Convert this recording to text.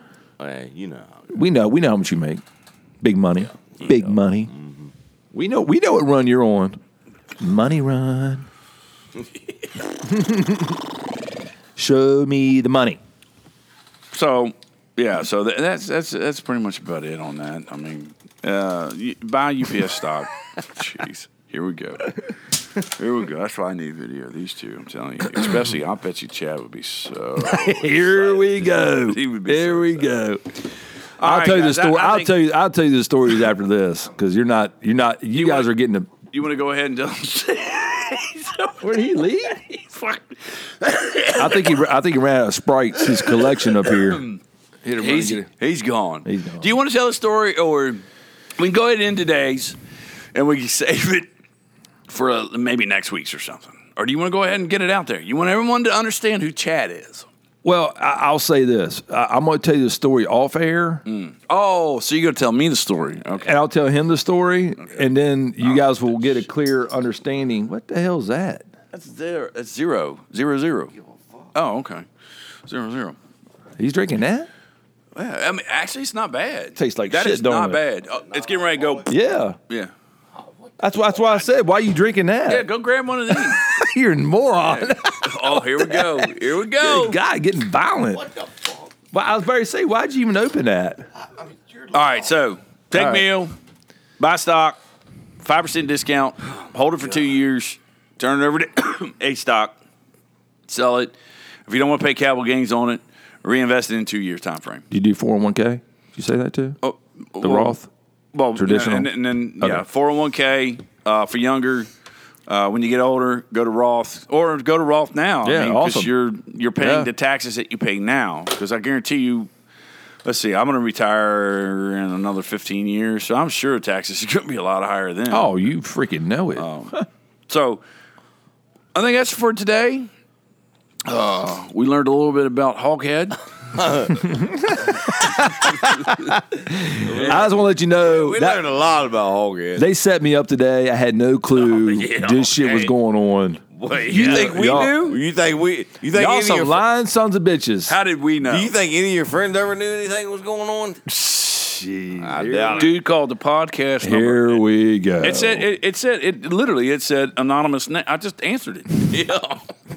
eh, you know, We know, we know how much you make. Big money, big money. Mm-hmm. We know, we know what run you're on. Money run. Show me the money. So yeah, so tha- that's that's that's pretty much about it on that. I mean, uh, y- buy UPS stock. Jeez, here we go. Here we go. That's why I need video. These two, I'm telling you. Especially, I bet you Chad would be so. Here we go. He would be Here so we go. I'll tell you the story. I'll tell you. I'll tell you the stories after this because you're not. You're not. You, guys wanna- are getting. A, You want to go ahead and tell him? where did he leave? I think he. I think he ran out of sprites. His collection up here. He's, he's gone. He's gone. Do you want to tell a story, or we can go ahead and end today's, and we can save it for uh maybe next week's or something? Or do you want to go ahead and get it out there? You want everyone to understand who Chad is. Well, I, I'll say this. I, I'm going to tell you the story off air, Oh, so you're gonna tell me the story? Okay. and I'll tell him the story, and then you guys will get a clear understanding. What the hell's that? That's zero. That's zero. Zero zero. Oh, okay. Zero zero. He's drinking that. Yeah, I mean, actually, it's not bad. Tastes like That shit, is don't not it? bad. Oh, it's getting ready to go. Yeah, Yeah. that's why. That's why I said, why are you drinking that? Yeah. Go grab one of these. You're a moron. oh, here we go. Here we go. Good God, getting violent. What the fuck? Well, I was about to say, why'd you even open that? All right, so take All right. meal, buy stock, five percent discount, hold it for two years, turn it over to A stock, sell it. If you don't want to pay capital gains on it, reinvest it in two years time frame. Do you do 401k? Did you say that too? Oh, the Roth? well, Traditional? and, and then yeah, Okay. four hundred one k for younger. Uh, when you get older, go to Roth or go to Roth now. Yeah, 'cause awesome. You're you're paying Yeah. the taxes that you pay now because I guarantee you. Let's see, I'm going to retire in another 15 years, so I'm sure taxes are going to be a lot higher then. Oh, you freaking know it. So I think that's for today. Uh, we learned a little bit about Hoghead. I just want to let you know we that- learned a lot about Hogan. they set me up today. I had no clue this shit was going on. Oh, You think we Y'all- knew? You think we? You think Y'all any of your some fr- lying sons of bitches. How did we know? Do you think any of your friends ever knew anything was going on? I doubt it. Dude called the podcast. number. Here we go. It said it, it said it literally it said anonymous name. I just answered it. Yeah.